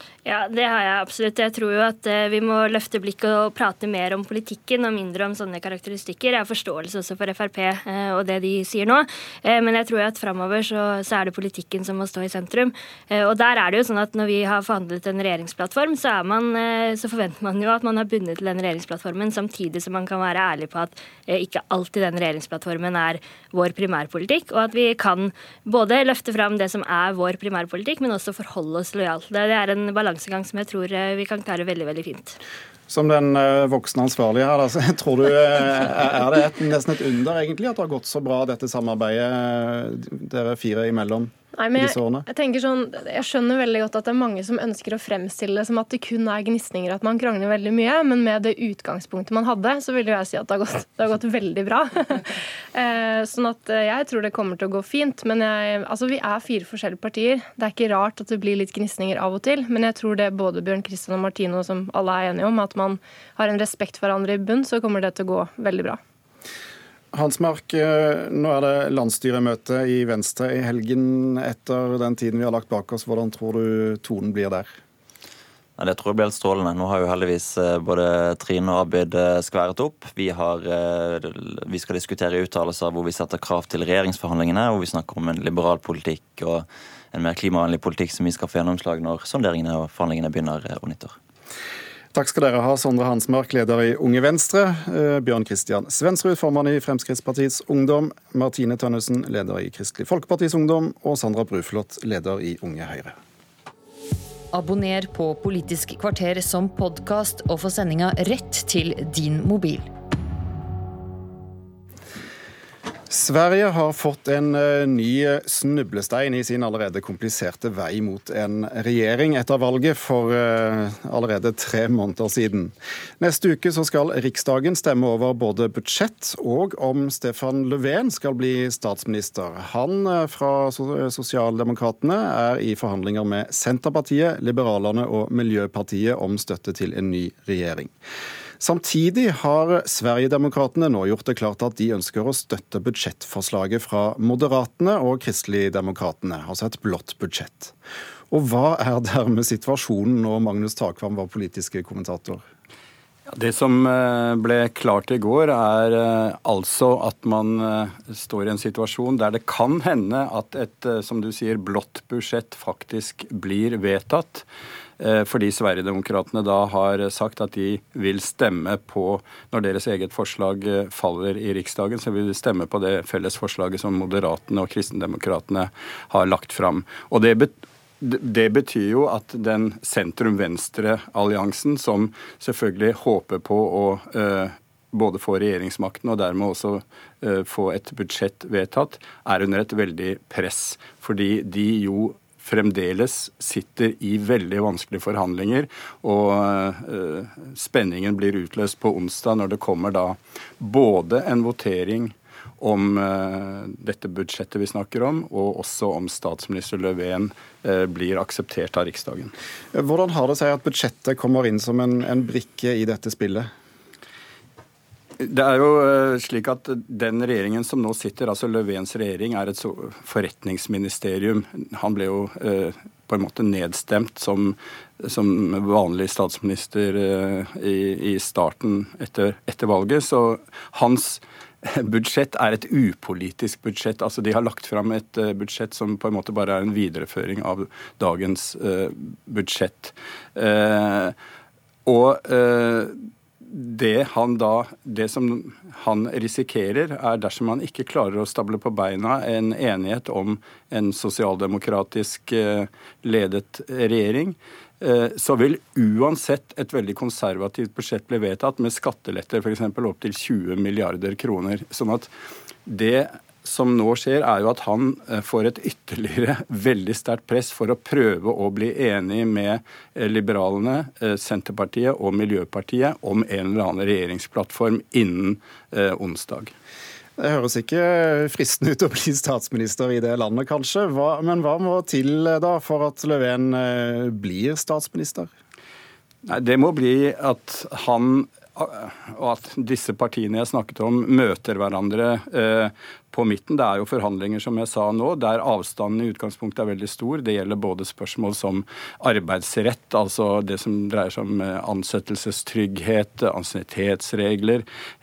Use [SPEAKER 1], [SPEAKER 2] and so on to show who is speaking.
[SPEAKER 1] Ja, det har jeg absolutt. Jeg tror jo at eh, vi må løfte blikket og prate mer om politikken og mindre om sånne karakteristikker. Jeg har forståelse også for Frp eh, og det de sier nå, eh, men jeg tror at framover så, så, er det politikken som må stå i sentrum. Og der er det jo sånn at når vi har forhandlet en regjeringsplattform, så, man, så forventer man jo at man har bundet til den regjeringsplattformen, samtidig som man kan være ærlig på at ikke alltid den regjeringsplattformen er vår primærpolitikk, og at vi kan både løfte fram det som er vår primærpolitikk, men også forholde oss lojalt. Det er en balanse balansegang som jeg tror eh, vi kan klare veldig veldig fint.
[SPEAKER 2] Som den eh, voksne ansvarlige her, altså, tror du, eh, er det et, nesten et under egentlig at det har gått så bra, dette samarbeidet dere fire imellom?
[SPEAKER 3] Nei, men jeg, jeg, tenker sånn, jeg skjønner veldig godt at det er mange som ønsker å fremstille det som at det kun er gnisninger, at man krangler veldig mye. Men med det utgangspunktet man hadde, så vil jeg si at det har gått, det har gått veldig bra. Eh, sånn at eh, jeg tror det kommer til å gå fint. Men jeg, altså, vi er fire forskjellige partier. Det er ikke rart at det blir litt gnisninger av og til. Men jeg tror det både Bjørn Kristian og Martino, som alle er enige om, at man har en respekt for hverandre i bunn, så kommer det til å gå veldig bra.
[SPEAKER 2] Hansmark, Mark, nå er det landsstyremøte i Venstre i helgen. Etter den tiden vi har lagt bak oss, hvordan tror du tonen blir der?
[SPEAKER 4] Ja, det tror jeg blir helt strålende. Nå har jo heldigvis eh, både Trine og Abid eh, skværet opp. Vi, har, vi skal diskutere uttalelser hvor vi setter krav til regjeringsforhandlingene, hvor vi snakker om en liberal politikk og en mer klimavennlig politikk som vi skal få gjennomslag når sonderingene og forhandlingene begynner om nyttår.
[SPEAKER 2] Takk skal dere ha, Sondre Hansmark, leder i Unge Venstre, eh, Bjørn Kristian Svensrud, formann i Fremskrittspartiets Ungdom, Martine Tønnesen, leder i Kristelig Folkepartis Ungdom, og Sandra Bruflot, leder i Unge Høyre.
[SPEAKER 5] Abonner på Politisk kvarter som podkast, og få sendinga rett til din mobil.
[SPEAKER 2] Sverige har fått en eh, ny snublestein i sin allerede kompliserte vei mot en regjering etter valget for eh, allerede tre måneder siden. Neste uke skal Riksdagen stemme over både budsjett og om Stefan Löfven skal bli statsminister. Han eh, fra Sosialdemokratene er i forhandlinger med Senterpartiet, Liberalerne og Miljøpartiet om støtte til en ny regjering. Samtidig har Sverigedemokraterna nå gjort det klart at de ønsker å støtte budsjettforslaget fra Moderatene og Kristeligdemokratene, altså et blått budsjett. Og hva er dermed situasjonen når Magnus Takvam var politiske kommentator?
[SPEAKER 6] Det som eh, ble klart i går, er eh, altså at man eh, står i en situasjon der det kan hende at et, som du sier, blått budsjett faktisk blir vedtatt. Eh, fordi Sverigedemokraterna da har sagt at de vil stemme på Når deres eget forslag eh, faller i Riksdagen, så vil de stemme på det felles forslaget som Moderatene og Kristendemokratene har lagt fram. Og det det betyr jo at den sentrum-venstre-alliansen, som selvfølgelig håper på å eh, både få regjeringsmakten og dermed også eh, få et budsjett vedtatt, er under et veldig press. Fordi de jo fremdeles sitter i veldig vanskelige forhandlinger. Og uh, spenningen blir utløst på onsdag når det kommer da både en votering om uh, dette budsjettet vi snakker om, og også om statsminister Löfven uh, blir akseptert av Riksdagen.
[SPEAKER 2] Hvordan har det seg at budsjettet kommer inn som en, en brikke i dette spillet?
[SPEAKER 6] Det er jo eh, slik at Den regjeringen som nå sitter, altså Løvens regjering, er et forretningsministerium. Han ble jo eh, på en måte nedstemt som, som vanlig statsminister eh, i, i, starten etter, etter valget. Så hans budsjett er et upolitisk budsjett. Altså De har lagt fram et budsjett som på en måte bare er en videreføring av dagens budsjett. Og det han da Det som han risikerer, er dersom han ikke klarer å stable på beina en enighet om en sosialdemokratisk eh, ledet regjering, eh, så vil uansett et veldig konservativt budsjett bli vedtatt med skatteletter f.eks. opptil 20 milliarder kroner. Sånn at det som nå skjer, er jo at han eh, får et ytterligere veldig sterkt press for å prøve å bli enig med eh, liberalene, eh, Senterpartiet og Miljøpartiet om en eller annen regjeringsplattform innen onsdag.
[SPEAKER 2] Det høres ikke fristende ut å bli statsminister i det landet, kanskje. Hva, men hva må til da for at Löfven blir statsminister?
[SPEAKER 6] Nei, Det må bli at han og at disse partiene jeg snakket om, møter hverandre eh, på midten. Det er jo forhandlinger, som jeg sa nå, der avstanden i utgangspunktet er veldig stor. Det gjelder både spørsmål som arbeidsrett, altså det som dreier seg om eh, ansettelsestrygghet, ansiennitetsregler.